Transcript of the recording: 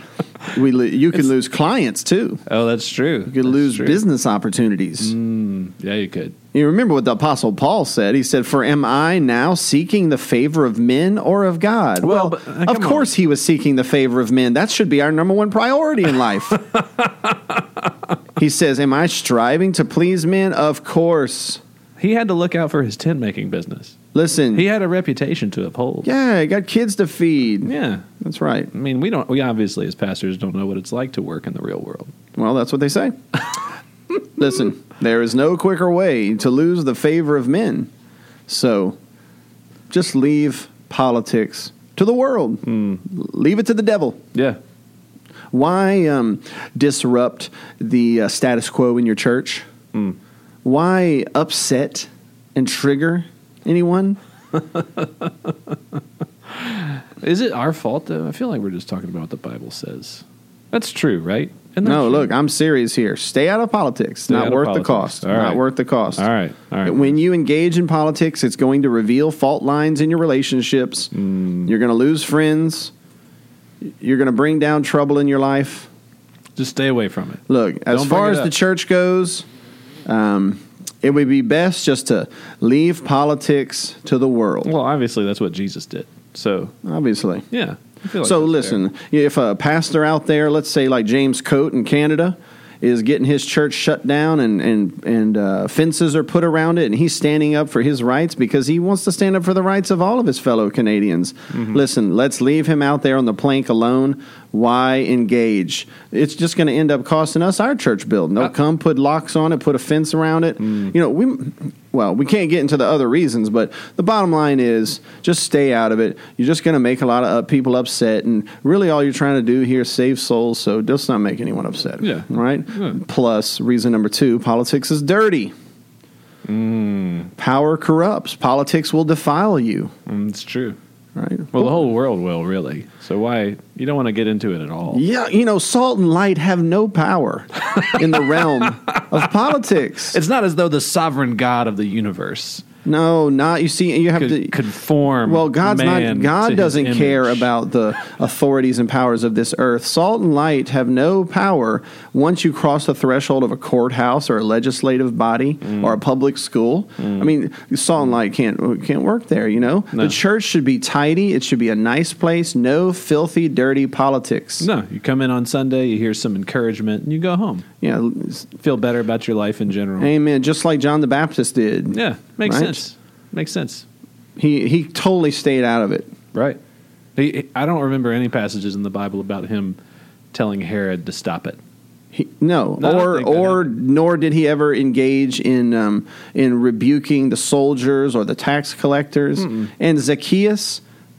We lo- you could lose clients too. Oh, that's true. You could lose business opportunities. Yeah, you could. You remember what the apostle Paul said? He said, "For am I now seeking the favor of men or of God?" Well, Well, but, uh, come of on. course he was seeking the favor of men. That should be our number one priority in life. he says, "Am I striving to please men?" Of course. He had to look out for his tent making business. Listen. He had a reputation to uphold. yeah, I got kids to feed. Yeah. That's right. I mean, we don't, we obviously, as pastors, don't know what it's like to work in the real world. Well, that's what they say. Listen, there is no quicker way to lose the favor of men. So just leave politics to the world. Hmm. Leave it to the devil. Yeah. Why um, disrupt the uh, status quo in your church? Hmm. Why upset and trigger anyone? Is it our fault though? I feel like we're just talking about what the Bible says. That's true, right? Isn't that No, true? look, I'm serious here. Stay out of politics. Stay out Not of worth the politics. cost. All right. Not worth the cost. All right, all right. When you engage in politics, it's going to reveal fault lines in your relationships. Mm. You're going to lose friends. You're going to bring down trouble in your life. just stay away from it. Look, as Don't far bring it as the up. church goes, um, it would be best just to leave politics to the world, Well, obviously that's what Jesus did. So obviously. yeah. I feel like so that's listen, if a pastor out there, let's say like James Coate in Canada, is getting his church shut down and and and uh, fences are put around it, and he's standing up for his rights because he wants to stand up for the rights of all of his fellow Canadians. Mm-hmm. Listen, let's leave him out there on the plank alone. Why engage? It's just going to end up costing us our church building. They'll Uh, come put locks on it, put a fence around it. Mm. You know, we well, we can't get into the other reasons, but the bottom line is just stay out of it. You're just going to make a lot of uh, people upset, and really all you're trying to do here is save souls, so just not make anyone upset. Yeah. Right? Yeah. Plus, reason number two politics is dirty. Power corrupts, politics will defile you. Mm, it's true. Right? Well, the whole world will really. So why you don't want to get into it at all? yeah, you know, salt and light have no power in the realm of politics. It's not as though the sovereign God of the universe No, not you see you have Could to conform. Well, God's man to not God his doesn't image. care about the authorities and powers of this earth. Salt and light have no power once you cross the threshold of a courthouse or a legislative body or a public school. I mean, salt and light can't can't work there, you know? No. The church should be tidy, it should be a nice place, no filthy dirty politics. No, you come in on Sunday, you hear some encouragement, and you go home. Yeah, Feel better about your life in general. amen, just like John the Baptist did. Yeah, makes Right? sense. Makes sense. He he totally stayed out of it. Right. He, he- I don't remember any passages in the Bible about him telling Herod to stop it. He, no, No, I don't or think that or happened. nor did he ever engage in um, in rebuking the soldiers or the tax collectors. And Zacchaeus,